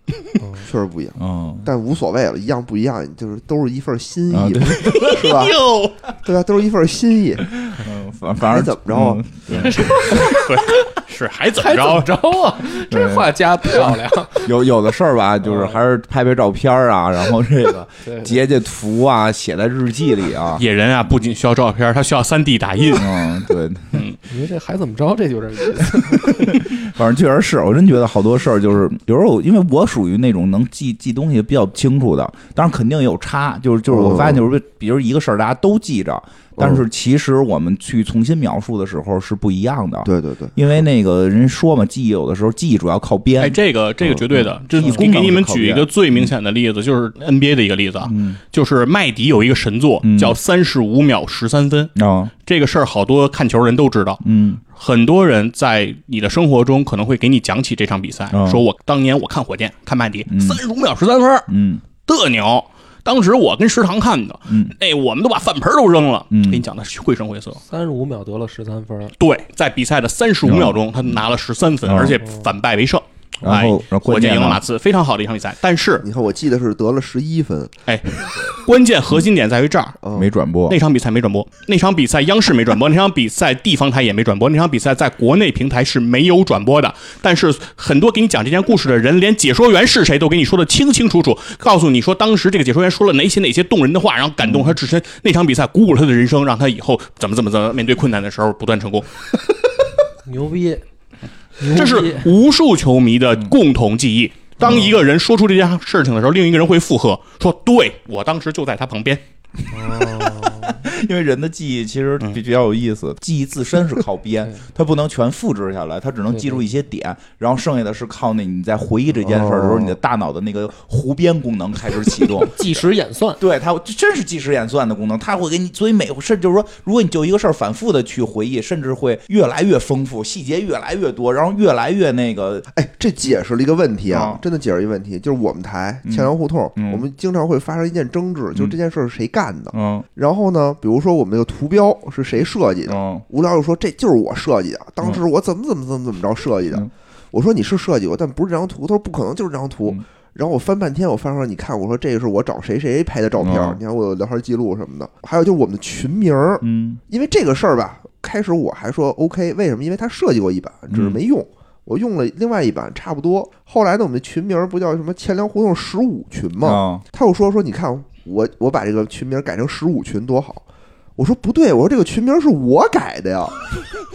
嗯确实不一样。嗯，但无所谓了，一样不一样，就是都是一份心意，啊对 是吧？哟，对吧？都是一份 心意。嗯反反正还怎么着啊嗯 是还怎么还怎么着？着 啊？这话加漂 亮，啊有有的事儿吧，就是还是拍拍照片儿啊，然后这 个对截截图啊，写在日记里 啊。野人啊，不仅需要照片，他需要三 D 打印。嗯，对，你说这还怎么着？这有点意思。反正确实是我真觉得好多事儿就是，比如说我，因为我属于那种能记记东西比较清楚的，当然肯定有差，就是就是我发现就是，比如一个事儿大家都记着，但是其实我们去重新描述的时候是不一样的。，对对对，因为那个人说嘛，记忆有的时候记忆主要靠编。哎，这个这个绝对的，这嗯给给你们举一个最明显的例子，就是 NBA 的一个例子啊，嗯，就是麦迪有一个神作嗯叫三十五秒十三分，哦，这个事儿好多看球人都知道，嗯，很多人在你的生活中可能会给你讲起这场比赛，嗯说我当年我看火箭看麦迪嗯三十五秒十三分嗯，特牛。当时我跟食堂看的，嗯，哎，我们都把饭盆都扔了。嗯给你讲的是绘声绘色。 三十五秒得了十三分，对，在比赛的三十五秒钟，他拿了十三分，嗯而且反败为胜。然后哎然后火关箭键赢呢了马刺，非常好的一场比赛。但是，你看我记得是得了十一分，哎，关键核心点在于这儿，嗯没转播那，场比赛没转播，那场比赛央视没 转播，那场比赛地方台也没转播，那场比赛在国内平台是没有转播的。但是很多给你讲这件故事的人，连解说员是谁都给你说的清清楚楚，告诉你说当时这个解说员说了哪些哪些动人的话，然后感动他至深。那场比赛鼓舞了他的人生，让他以后怎么怎么怎么面对困难的时候不断成功。牛 逼！牛这逼嗯是无数球迷的共同记忆。当一个人说出这件事情的时候，另一个人会附和说：“对我当时就在他旁边。哦因为人的记忆其实比比较有意思，记忆自身是靠编对，它不能全复制下来，它只能对记住一些点，然后剩下的是靠那你在回忆这件事儿的时候，哦你的大脑的那个胡编功能开始启动。计时演算，对它真是计时演算的功能，它会给你，所以每甚至就是说，如果你就一个事儿反复的去回忆，甚至会越来越丰富，细节越来越多，然后越来越那个哎，这解释了一个问题啊啊，真的解释一个问题，就是我们台嗯前粮胡同嗯，我们经常会发生一件争执，就是嗯这件事儿是谁干的。嗯然后呢，比如说我们那个图标是谁设计的，嗯无聊就说这就是我设计的，当时我怎么怎么怎么怎么着设计的。嗯我说你是设计过，但不是这张图。他说不可能就是这张图。嗯然后我翻半天，我翻出来，你看，我说这个是我找谁谁拍的照片，嗯你看我有聊天记录什么的。还有就是我们的群名儿，嗯因为这个事儿吧，开始我还说 OK，为什么？因为他设计过一版，只嗯是没用。我用了另外一版，差不多。后来呢，我们的群名儿不叫什么“钱粮胡同十五群”吗？啊他又说说你看我我把这个群名改成十五群多好，我说不对，我说这个群名是我改的呀，